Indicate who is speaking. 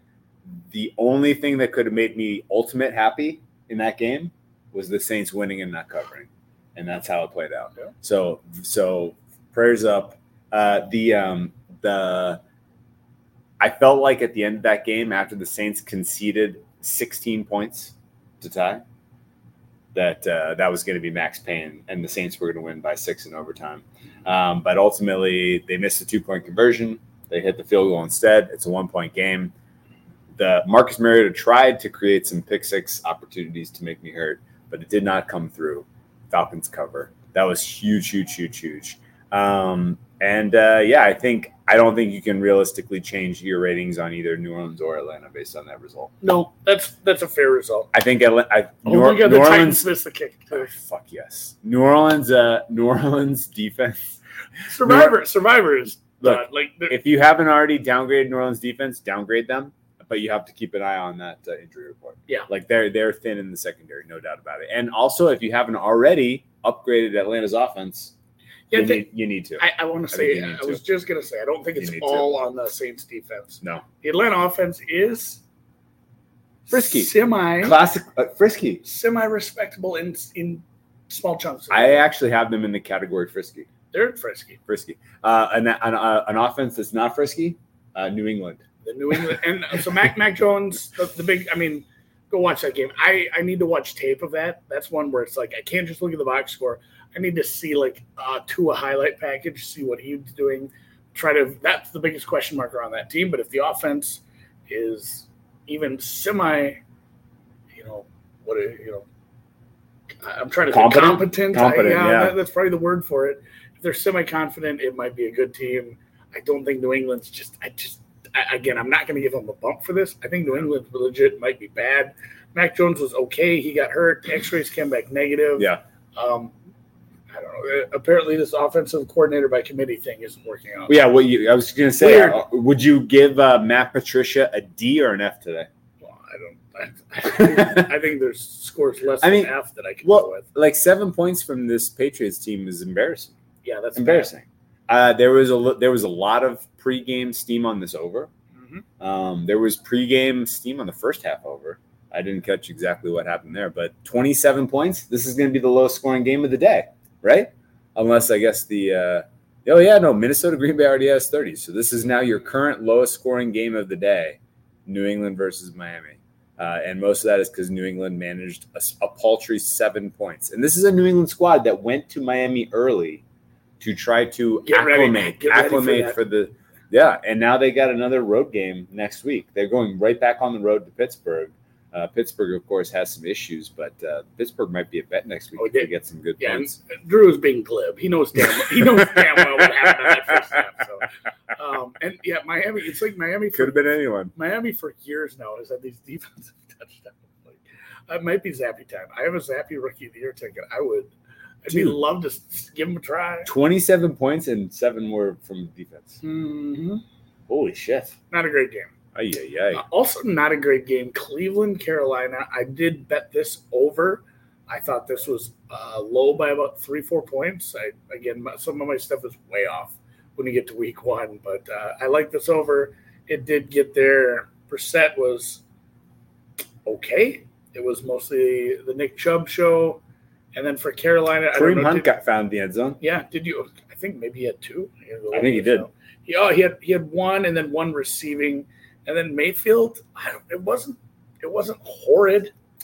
Speaker 1: The only thing that could have made me ultimate happy in that game was the Saints winning and not covering, and that's how it played out.
Speaker 2: Yeah.
Speaker 1: So so prayers up. Uh, the um, the I felt like at the end of that game after the Saints conceded 16 points to tie that uh, that was going to be Max Payne and the Saints were going to win by six in overtime. Um, but ultimately, they missed the two point conversion. They hit the field goal instead. It's a one point game. The Marcus Mariota tried to create some pick six opportunities to make me hurt, but it did not come through. Falcons cover. That was huge, huge, huge, huge. Um, and uh, yeah, I think I don't think you can realistically change your ratings on either New Orleans or Atlanta based on that result.
Speaker 2: no, that's that's a fair result.
Speaker 1: I think Atla- I,
Speaker 2: Only
Speaker 1: New, Or-
Speaker 2: got the
Speaker 1: New Orleans
Speaker 2: Titans missed the kick.
Speaker 1: Oh, fuck yes. New Orleans, uh, New Orleans defense.
Speaker 2: Survivor, Survivor is
Speaker 1: Look,
Speaker 2: done. like they're-
Speaker 1: if you haven't already downgraded New Orleans defense, downgrade them. But you have to keep an eye on that uh, injury report.
Speaker 2: Yeah.
Speaker 1: like they're they're thin in the secondary, no doubt about it. And also, if you haven't already upgraded Atlanta's offense,
Speaker 2: Yeah,
Speaker 1: you,
Speaker 2: they-
Speaker 1: need, you need to.
Speaker 2: I, I want to
Speaker 1: think
Speaker 2: say,
Speaker 1: you
Speaker 2: I,
Speaker 1: need
Speaker 2: was just going to say, I don't think
Speaker 1: You
Speaker 2: it's
Speaker 1: need to.
Speaker 2: all on the Saints defense.
Speaker 1: no.
Speaker 2: The Atlanta offense is
Speaker 1: Frisky.
Speaker 2: semi,
Speaker 1: Classic uh, Frisky.
Speaker 2: semi respectable in in small chunks.
Speaker 1: I actually have them in the category Frisky.
Speaker 2: They're frisky.
Speaker 1: Frisky. Uh, an, an, uh, an offense that's not Frisky, uh, New England.
Speaker 2: The New England and so Mac Mac Jones, the, the big. I mean, go watch that game. I I need to watch tape of that. That's one where it's like I can't just look at the box score. I need to see like uh, to a highlight package, see what he's doing. Try to. That's the biggest question mark around that team. But if the offense is even semi, you know what it- you know. I- I'm trying to
Speaker 1: Competent?
Speaker 2: think competent. I-
Speaker 1: Competent, yeah.
Speaker 2: that- that's probably the word for it. If they're semi-confident, it might be a good team. I don't think New England's just. I just I- again, I'm not going to give them a bump for this. I think New England legit might be bad. Mac Jones was okay. He got hurt. X-rays came back negative.
Speaker 1: Yeah.
Speaker 2: Um, I don't know. Uh, Apparently, this offensive coordinator by committee thing isn't working out.
Speaker 1: Yeah, what you I was gonna say.
Speaker 2: Weird.
Speaker 1: uh, would you give uh, Matt Patricia a D or an F today?
Speaker 2: Well, I don't. I, I think there's scores less
Speaker 1: I
Speaker 2: than
Speaker 1: mean,
Speaker 2: half that I can
Speaker 1: well-
Speaker 2: go with.
Speaker 1: Like seven points from this Patriots team is embarrassing.
Speaker 2: Yeah, that's
Speaker 1: It's embarrassing. Uh, there was a lo- there was a lot of pregame steam on this over.
Speaker 2: bad.
Speaker 1: Um, there was pregame steam on the first half over. I didn't catch exactly what happened there, but 27 points. This is going to be the lowest scoring game of the day, right? Unless I guess the uh, oh yeah no Minnesota Green Bay already has 30, so this is now your current lowest scoring game of the day, New England versus Miami, uh, and most of that is because New England managed a, s- a paltry seven points, and this is a New England squad that went to Miami early to try to
Speaker 2: Get ready,
Speaker 1: acclimate
Speaker 2: get ready for
Speaker 1: acclimate
Speaker 2: that.
Speaker 1: for the yeah, and now they got another road game next week. They're going right back on the road to Pittsburgh. Uh, Pittsburgh, of course, has some issues, but uh, Pittsburgh might be a bet next week
Speaker 2: Oh,
Speaker 1: if they
Speaker 2: yeah.
Speaker 1: get some good
Speaker 2: Yeah,
Speaker 1: points.
Speaker 2: and Drew is being glib. He knows damn. He knows damn well what happened on that first half. So, um, and yeah, Miami. It's like Miami for-
Speaker 1: Could have been anyone.
Speaker 2: Miami for years now has had these defensive touchdowns. Like, it might be Zappy time. I have a Zappy rookie of the year ticket. I would. I'd be
Speaker 1: Dude.
Speaker 2: love to s- give him a try.
Speaker 1: Twenty-seven points and seven were from defense.
Speaker 2: hmm
Speaker 1: Holy shit!
Speaker 2: Not a great game.
Speaker 1: Ay, ay, ay.
Speaker 2: Uh, also, not a great game. Cleveland, Carolina. I did bet this over. I thought this was uh, low by about three, four points. I again, my, some of my stuff is way off when you get to week one, but uh, I like this over. It did get there. Percent was okay. It was mostly the Nick Chubb show, and then for Carolina, I don't
Speaker 1: Kareem
Speaker 2: know,
Speaker 1: Hunt
Speaker 2: did-
Speaker 1: got found in the end zone.
Speaker 2: yeah, did you? I think maybe he had two.
Speaker 1: I think he did.
Speaker 2: He, oh, he had he had one, and then one receiving, and then Mayfield. I don't, it wasn't it wasn't horrid.